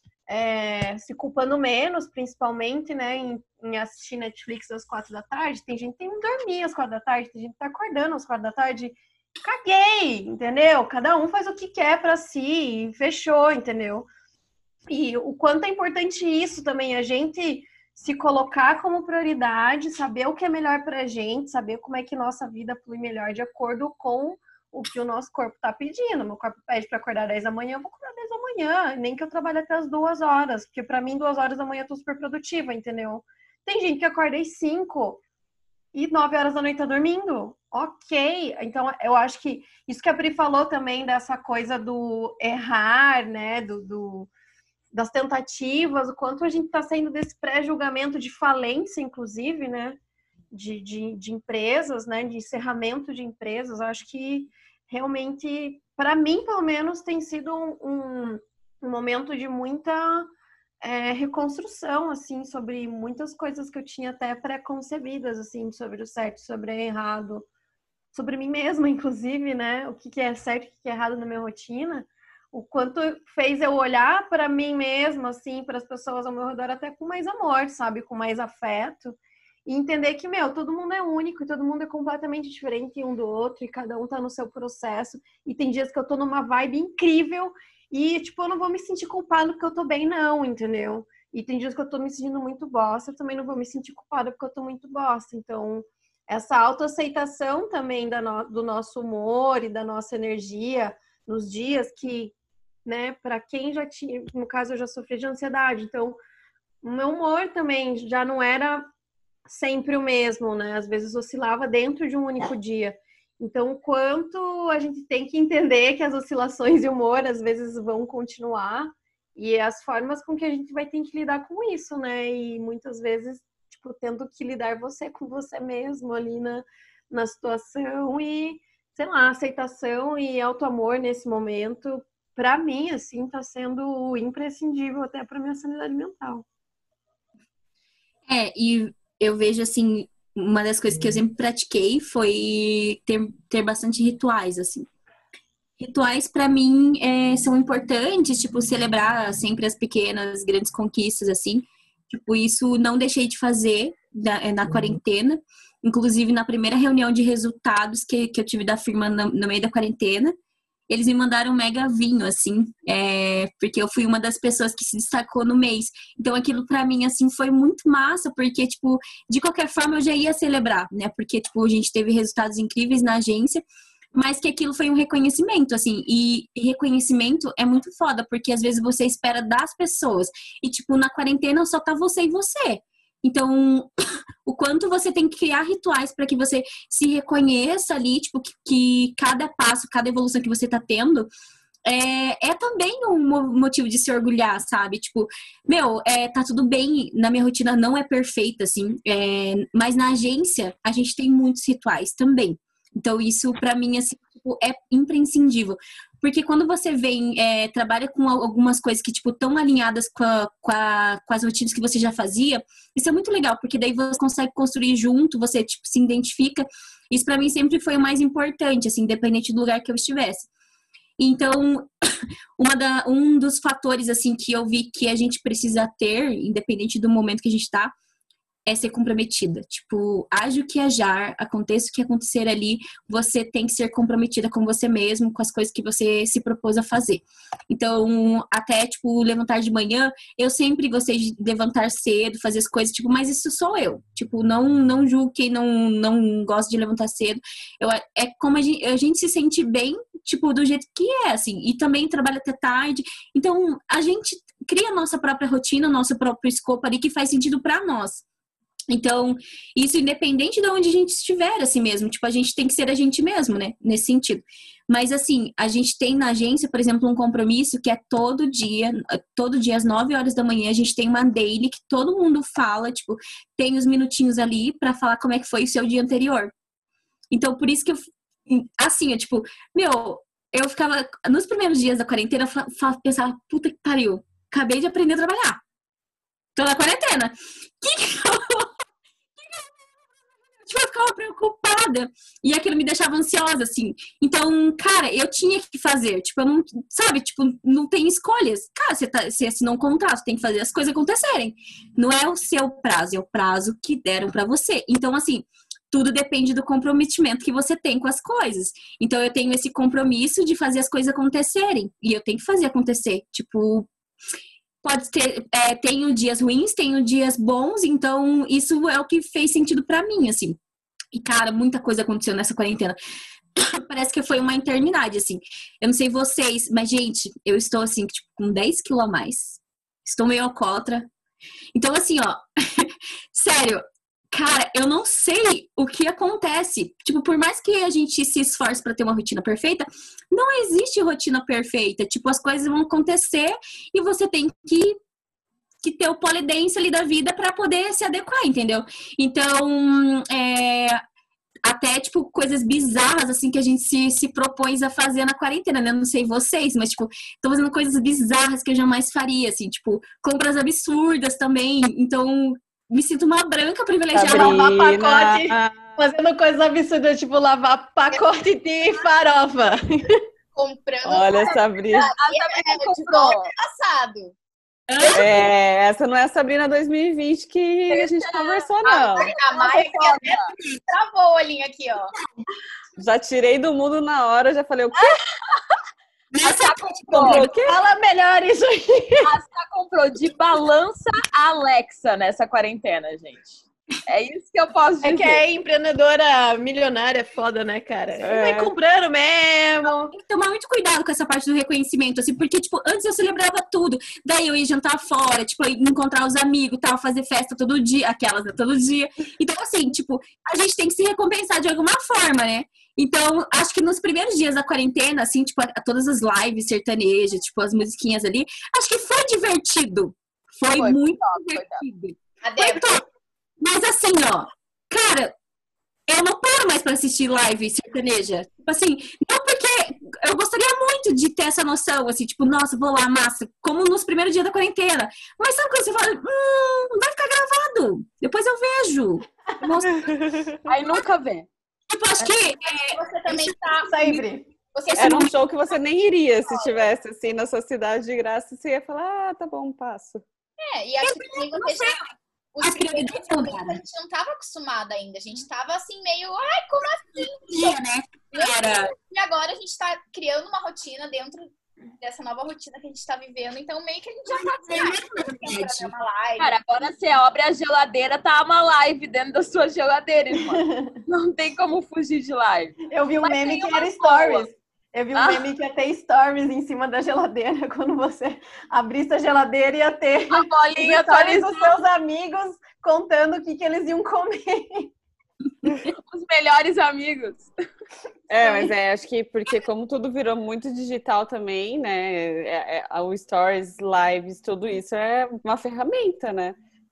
é, se culpando menos, principalmente, né, em, em, assistir Netflix às quatro da tarde. Tem gente que tem dormir às quatro da tarde, tem gente que tá acordando às quatro da tarde. Caguei, entendeu? Cada um faz o que quer para si, fechou, entendeu? E o quanto é importante isso também, a gente se colocar como prioridade, saber o que é melhor pra gente, saber como é que nossa vida flui melhor de acordo com o que o nosso corpo está pedindo. Meu corpo pede para acordar 10 da manhã, eu vou acordar 10 da manhã, nem que eu trabalhe até as duas horas, porque para mim, duas horas da manhã eu tô super produtiva, entendeu? Tem gente que acorda às 5 e 9 horas da noite tá dormindo. Ok, então eu acho que isso que a Pri falou também dessa coisa do errar, né? Do, do das tentativas, o quanto a gente está saindo desse pré-julgamento de falência, inclusive, né? De, de, de, empresas, né? De encerramento de empresas. Eu acho que realmente, para mim, pelo menos, tem sido um, um momento de muita é, reconstrução, assim, sobre muitas coisas que eu tinha até pré-concebidas, assim, sobre o certo, sobre o errado, sobre mim mesma, inclusive, né? O que, que é certo o que é errado na minha rotina. O quanto fez eu olhar para mim mesma, assim, para as pessoas ao meu redor, até com mais amor, sabe? Com mais afeto e entender que, meu, todo mundo é único e todo mundo é completamente diferente um do outro e cada um tá no seu processo. E tem dias que eu tô numa vibe incrível e, tipo, eu não vou me sentir culpada porque eu tô bem, não, entendeu? E tem dias que eu tô me sentindo muito bosta, eu também não vou me sentir culpada porque eu tô muito bosta. Então, essa autoaceitação também no, do nosso humor e da nossa energia nos dias que, né, para quem já tinha, no caso eu já sofri de ansiedade, então o meu humor também já não era sempre o mesmo, né? Às vezes oscilava dentro de um único dia. Então, o quanto a gente tem que entender que as oscilações de humor às vezes vão continuar e as formas com que a gente vai ter que lidar com isso, né? E muitas vezes, tipo, tendo que lidar você com você mesmo ali na, na situação e, sei lá, aceitação e auto-amor nesse momento, para mim, assim, tá sendo imprescindível até para minha sanidade mental. É, e eu vejo assim, uma das coisas que eu sempre pratiquei foi ter, ter bastante rituais, assim. Rituais, para mim, é, são importantes, tipo, celebrar sempre as pequenas, grandes conquistas, assim. Tipo, isso não deixei de fazer na, na quarentena. Inclusive, na primeira reunião de resultados que, que eu tive da firma no, no meio da quarentena, eles me mandaram um mega vinho, assim, é, porque eu fui uma das pessoas que se destacou no mês. Então aquilo para mim, assim, foi muito massa, porque, tipo, de qualquer forma eu já ia celebrar, né? Porque, tipo, a gente teve resultados incríveis na agência, mas que aquilo foi um reconhecimento, assim, e reconhecimento é muito foda, porque às vezes você espera das pessoas, e, tipo, na quarentena só tá você e você. Então, o quanto você tem que criar rituais para que você se reconheça ali, tipo, que, que, cada passo, cada evolução que você está tendo é, é também um motivo de se orgulhar, sabe? Tipo, meu, é, tá tudo bem, na minha rotina não é perfeita, assim, é, mas na agência a gente tem muitos rituais também. Então, isso para mim, assim, tipo, é imprescindível. Porque quando você vem, é, trabalha com algumas coisas que, tipo, estão alinhadas com, a, com, a, com, as rotinas que você já fazia, isso é muito legal, porque daí você consegue construir junto, você, tipo, se identifica. Isso para mim sempre foi o mais importante, assim, independente do lugar que eu estivesse. Então, da, um dos fatores, assim, que eu vi que a gente precisa ter, independente do momento que a gente está, é ser comprometida. Tipo, age o que ajar, aconteça o que acontecer ali, você tem que ser comprometida com você mesmo, com as coisas que você se propôs a fazer. Então, até, tipo, levantar de manhã, eu sempre gostei de levantar cedo, fazer as coisas, tipo, mas isso sou eu. Tipo, não, não julgo quem não, não gosta de levantar cedo. Eu, é como a gente, a gente se sente bem, tipo, do jeito que é, assim. E também trabalha até tarde. Então, a gente cria a nossa própria rotina, nosso próprio escopo ali que faz sentido para nós. Então, isso independente de onde a gente estiver, assim mesmo. Tipo, a gente tem que ser a gente mesmo, né? Nesse sentido. Mas, assim, a gente tem na agência, por exemplo, um compromisso que é todo dia, todo dia às 9 horas da manhã, a gente tem uma daily que todo mundo fala, tipo, tem os minutinhos ali para falar como é que foi o seu dia anterior. Então, por isso que eu, assim, eu, tipo, meu, eu ficava, nos primeiros dias da quarentena, eu pensava, puta que pariu, acabei de aprender a trabalhar. Tô na quarentena. Que que eu tipo, eu ficava preocupada. E aquilo me deixava ansiosa, assim. Então, cara, eu tinha que fazer. Tipo, eu não, sabe, tipo, não tem escolhas. Cara, você, tá, você assinou um contrato, tem que fazer as coisas acontecerem. Não é o seu prazo, é o prazo que deram para você. Então, assim, tudo depende do comprometimento que você tem com as coisas. Então, eu tenho esse compromisso de fazer as coisas acontecerem. E eu tenho que fazer acontecer. Tipo, pode ter, é, tenho dias ruins, tenho dias bons, então isso é o que fez sentido para mim, assim. E, cara, muita coisa aconteceu nessa quarentena. Parece que foi uma eternidade, assim. Eu não sei vocês, mas, gente, eu estou, assim, tipo, com 10 quilos a mais. Estou meio alcoólatra. Então, assim, ó, sério, Cara, eu não sei o que acontece. Tipo, por mais que a gente se esforce para ter uma rotina perfeita, não existe rotina perfeita. Tipo, as coisas vão acontecer e você tem que que ter o polidense ali da vida para poder se adequar, entendeu? Então, é, até, tipo, coisas bizarras, assim, que a gente se, se propôs a fazer na quarentena, né? Não sei vocês, mas, tipo, tô fazendo coisas bizarras que eu jamais faria, assim, tipo, compras absurdas também. Então, me sinto uma branca privilegiada. Sabrina. Lavar pacote, fazendo coisas absurdas, tipo lavar pacote de farofa. Comprando. Olha, Sabrina. A Sabrina comprou passado. É, essa não é a Sabrina 2020 que a gente conversou, não. A Maia travou o olhinho aqui, ó. Já tirei do mundo na hora, já falei o quê? A Sá comprou. Fala melhor isso aí. A Sá comprou de balança a Alexa nessa quarentena, gente. É isso que eu posso dizer. É que é empreendedora milionária foda, né, cara? É. Vai comprando mesmo. Tem que tomar muito cuidado com essa parte do reconhecimento, assim, porque, tipo, antes eu celebrava tudo. Daí eu ia jantar fora, tipo, encontrar os amigos tal, fazer festa todo dia, aquelas, né, todo dia. Então, assim, tipo, a gente tem que se recompensar de alguma forma, né? Então, acho que nos primeiros dias da quarentena, assim, tipo, todas as lives sertanejas, tipo, as musiquinhas ali, acho que foi divertido. Foi, foi muito top, divertido. Foi, foi top. Mas assim, ó, cara, eu não paro mais para assistir live sertaneja. Tipo assim, não porque eu gostaria muito de ter essa noção, assim, tipo, nossa, vou lá, massa, como nos primeiros dias da quarentena. Mas sabe quando você fala, hum, vai ficar gravado, depois eu vejo. Aí nunca vê. Tipo, acho que. É, você também tá. Sempre. Você Era um show que você nem iria se tivesse assim na sua cidade de graça. Você ia falar, ah, tá bom, passo. É, e acho que você já. Os prioridades a gente não estava acostumada ainda. A gente estava assim, meio, ai, como assim? Dia, né? Era... E agora a gente está criando uma rotina dentro dessa nova rotina que a gente está vivendo. Então, meio que a gente já tá assim, uma live. Cara, agora você abre a geladeira, tá uma live dentro da sua geladeira, irmão. Não tem como fugir de live. Eu vi um Mas meme que era stories. Eu vi um ah. meme que ia ter stories em cima da geladeira. Quando você abrisse a geladeira, ia ter a bolinha stories dos seus amigos contando o que, que eles iam comer. Os melhores amigos. É, mas é, acho que porque como tudo virou muito digital também, né? É, é, o Stories, Lives, tudo isso é uma ferramenta, né?